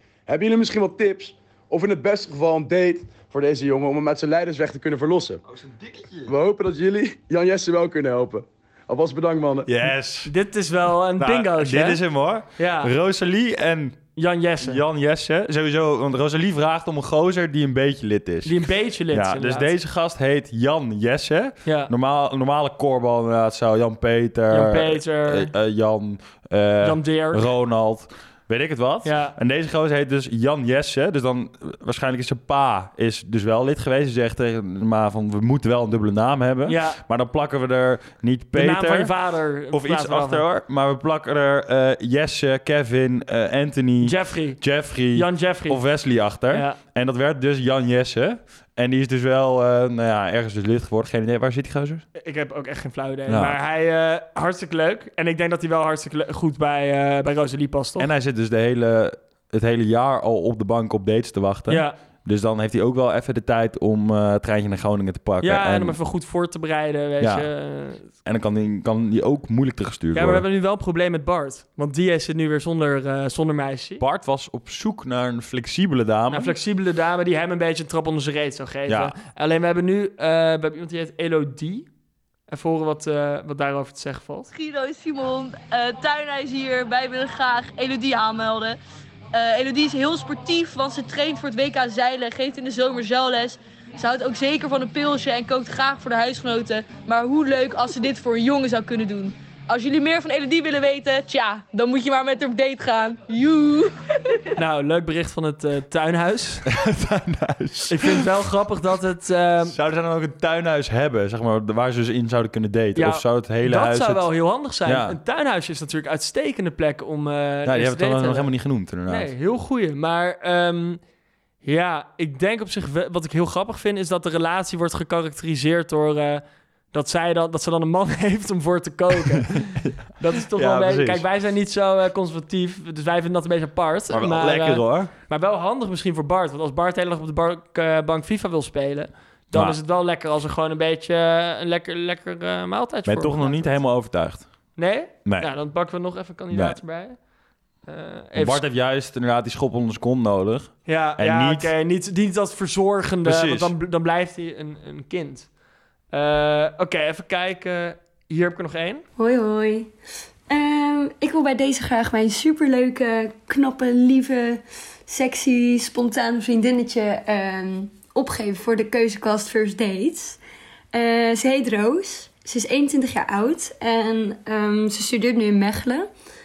Hebben jullie misschien wat tips, of in het beste geval een date voor deze jongen om hem uit zijn leidersweg te kunnen verlossen? Oh, zo'n dikketje. We hopen dat jullie Jan Jesse wel kunnen helpen. Alvast bedankt mannen. Yes. Dit is wel een Nou, bingo. Dit is hem hoor. Ja, Rosalie en Jan Jesse. Jan Jesse. Sowieso, want Rosalie vraagt om een gozer die een beetje lid is. Die een beetje lid ja, dus deze gast heet Jan Jesse. Ja. Normaal, normale korbal inderdaad zou Jan Peter, Jan Peter, eh, eh, Jan, eh, Jan Deert. Ronald, weet ik het wat. Ja. En deze gozer heet dus Jan Jesse. Dus dan eh, waarschijnlijk is zijn pa is dus wel lid geweest. Hij zegt tegen maar van we moeten wel een dubbele naam hebben. Ja, Maar dan plakken we er niet de naam van je Peter vader. of iets Laten we achter af. hoor. Maar we plakken er eh, Jesse, Kevin, eh, Anthony, Jeffrey. Jeffrey Jan Jeffrey. of Wesley achter. ja. En dat werd dus Jan Jesse. En die is dus wel, eh, nou ja, ergens dus lid geworden. Geen idee, waar zit die gozer? Ik heb ook echt geen flauw idee. Ja. Maar hij, eh, hartstikke leuk. En ik denk dat hij wel hartstikke le- goed bij, eh, bij Rosalie past, toch? En hij zit dus de hele, het hele jaar al op de bank op dates te wachten. ja, Dus dan heeft hij ook wel even de tijd om eh, het treintje naar Groningen te pakken. ja en, en, hem even goed voor te bereiden, weet Ja. je. en dan kan die, kan die ook moeilijk teruggestuurd Ja, maar we worden. hebben nu wel een probleem met Bart. Want die zit nu weer zonder, eh, zonder meisje. Bart was op zoek naar een flexibele dame. Een flexibele dame die hem een beetje een trap onder zijn reet zou geven. Ja. Alleen we hebben nu eh, we hebben iemand die heet Elodie. Even horen wat, eh, wat daarover te zeggen valt. Guido is Simon, eh tuinhuis hier. Wij willen graag Elodie aanmelden. Eh, Elodie is heel sportief, want ze traint voor het WK zeilen, geeft in de zomer zeilles. Ze houdt ook zeker van een pilsje en kookt graag voor de huisgenoten. Maar hoe leuk als ze dit voor een jongen zou kunnen doen. Als jullie meer van Elodie willen weten, tja, dan moet je maar met haar op date gaan. Joe. Nou, leuk bericht van het eh, tuinhuis. tuinhuis. Ik vind het wel grappig dat het... eh, Zouden zij dan ook een tuinhuis hebben, zeg maar, waar ze dus in zouden kunnen daten? Ja, of zou het hele dat huis... zou het- Nou, wel heel handig zijn. Ja. Een tuinhuis is natuurlijk een uitstekende plek om... eh Ja, die eerste hebben het dan nog date te helemaal niet genoemd, inderdaad. Nee, heel goeie. Maar ehm, ja, ik denk op zich... wel- Wat ik heel grappig vind, is dat de relatie wordt gekarakteriseerd door... eh, dat, zij dan, dat ze dan een man heeft om voor te koken. Dat is toch Ja, wel een beetje... precies. Kijk, wij zijn niet zo eh, conservatief. Dus wij vinden dat een beetje apart. Maar wel eh, lekker, hoor. Maar wel handig misschien voor Bart. Want als Bart de hele dag op de bank, eh, bank FIFA wil spelen... dan Maar- is het wel lekker als er gewoon een beetje eh, een lekker, lekker eh maaltijd Ben je voor toch nog gemaakt niet wordt. helemaal overtuigd? Nee? Nee. Ja, dan pakken we nog even een kandidaat erbij. Eh, even- Bart heeft juist inderdaad die schop onder zijn kont nodig. Ja, en ja niet- oké. Niet, niet dat verzorgende, Precies. want dan, bl- dan blijft hij een, een kind. Eh, oké, even kijken. Hier heb ik er nog één. Hoi hoi. Ehm, ik wil bij deze graag mijn superleuke, knappe, lieve, sexy, spontane vriendinnetje ehm, opgeven voor de keuzekast First Dates. Eh, ze heet Roos. Ze is 21 jaar oud en ehm, ze studeert nu in Mechelen.